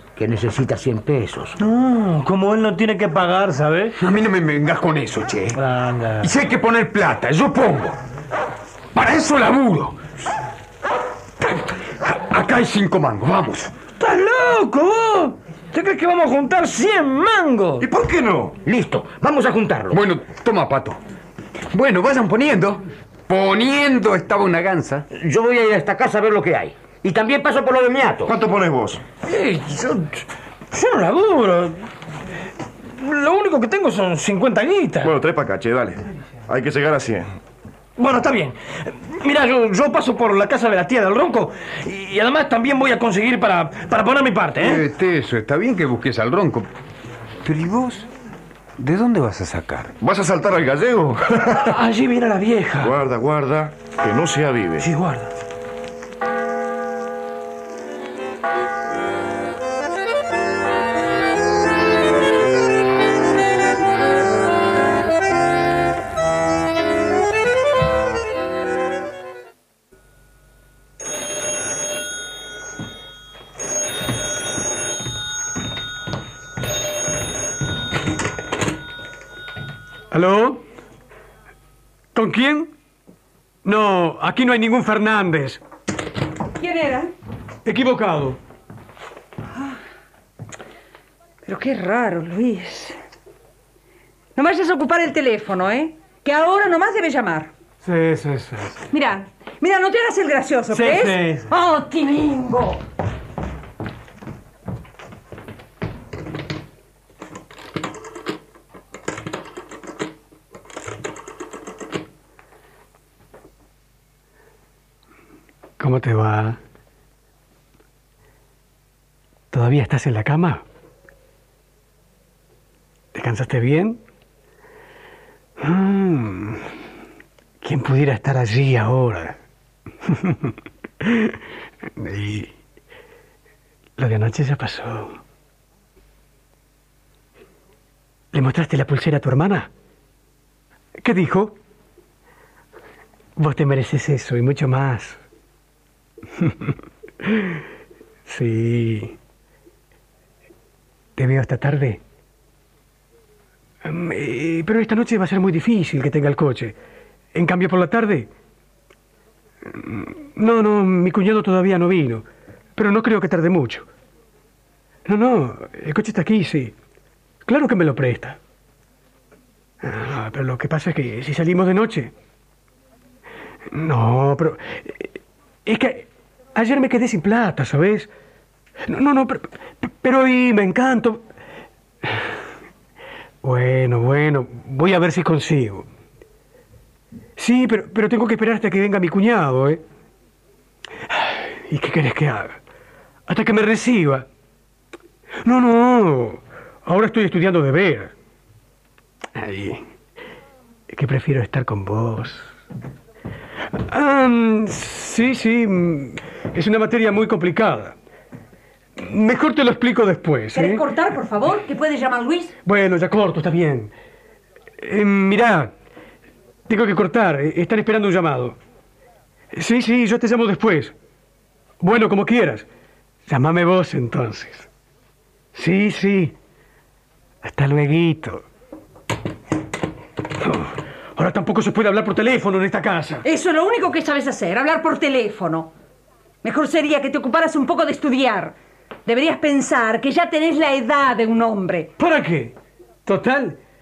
Que necesita 100 pesos. No, como él no tiene que pagar, ¿sabes? A mí no me vengas con eso, che. Anda. Y si hay que poner plata, yo pongo. Para eso laburo. A- Acá hay cinco mangos, vamos. ¡Estás loco vos! ¿Te crees que vamos a juntar 100 mangos? ¿Y por qué no? Listo, vamos a juntarlo. Bueno, toma, pato. Bueno, vayan poniendo. Poniendo estaba una ganza. Yo voy a ir a esta casa a ver lo que hay. Y también paso por lo de Miato. ¿Cuánto pones vos? Eh, yo, yo no laburo. Lo único que tengo son 50 guitas. Bueno, trae para acá, che, dale. Hay que llegar a 100. Bueno, está bien. Mira, yo, yo paso por la casa de la tía del Ronco y, y además también voy a conseguir para, para poner mi parte, ¿eh? este, eso, está bien que busques al ronco. Pero ¿y vos? ¿De dónde vas a sacar? ¿Vas a saltar al gallego? Allí viene la vieja. guarda, guarda, que no se avive. Sí, guarda. ¿Aló? ¿Con quién? No, aquí no hay ningún Fernández. ¿Quién era? Equivocado. Pero qué raro, Luis. No vayas a ocupar el teléfono, ¿eh? Que ahora nomás debe llamar. Sí, sí, sí. Mira, mira, no te hagas el gracioso, Sí, sí, ¿crees? sí. ¡Oh, tilingo! ¿Cómo te va? ¿Todavía estás en la cama? ¿Descansaste bien? Mm, ¿Quién pudiera estar allí ahora? y lo de anoche ya pasó. ¿Le mostraste la pulsera a tu hermana? ¿Qué dijo? Vos te mereces eso y mucho más. Sí. Te veo esta tarde. Mm, eh, Pero esta noche va a ser muy difícil que tenga el coche. En cambio, por la tarde... mm, No, no, mi cuñado todavía no vino. Pero no creo que tarde mucho. No, no, el coche está aquí, sí. Claro que me lo presta. Ah, pero lo que pasa es que si salimos de noche... No, pero... eh, Es que Ayer me quedé sin plata, ¿sabes? No, no, no, pero, pero hoy me encanto. Bueno, bueno, voy a ver si consigo. Sí, pero, pero tengo que esperar hasta que venga mi cuñado, ¿eh? ¿Y qué querés que haga? Hasta que me reciba. No, no, ahora estoy estudiando de ver. Ay, que prefiero estar con vos. Ah, mm, sí, sí. mm, Es una materia muy complicada. Mejor te lo explico después. ¿eh? ¿Querés cortar, por favor? ¿Que puedes llamar Luis? Bueno, ya corto, está bien. Eh, mirá, tengo que cortar. eh, Están esperando un llamado. Sí, sí, yo te llamo después. Bueno, como quieras. Llámame vos entonces. Sí, sí. Hasta luego. ahora tampoco se puede hablar por teléfono en esta casa. Eso es lo único que sabes hacer, hablar por teléfono. Mejor sería que te ocuparas un poco de estudiar. Deberías pensar que ya tenés la edad de un hombre. ¿Para qué? Total,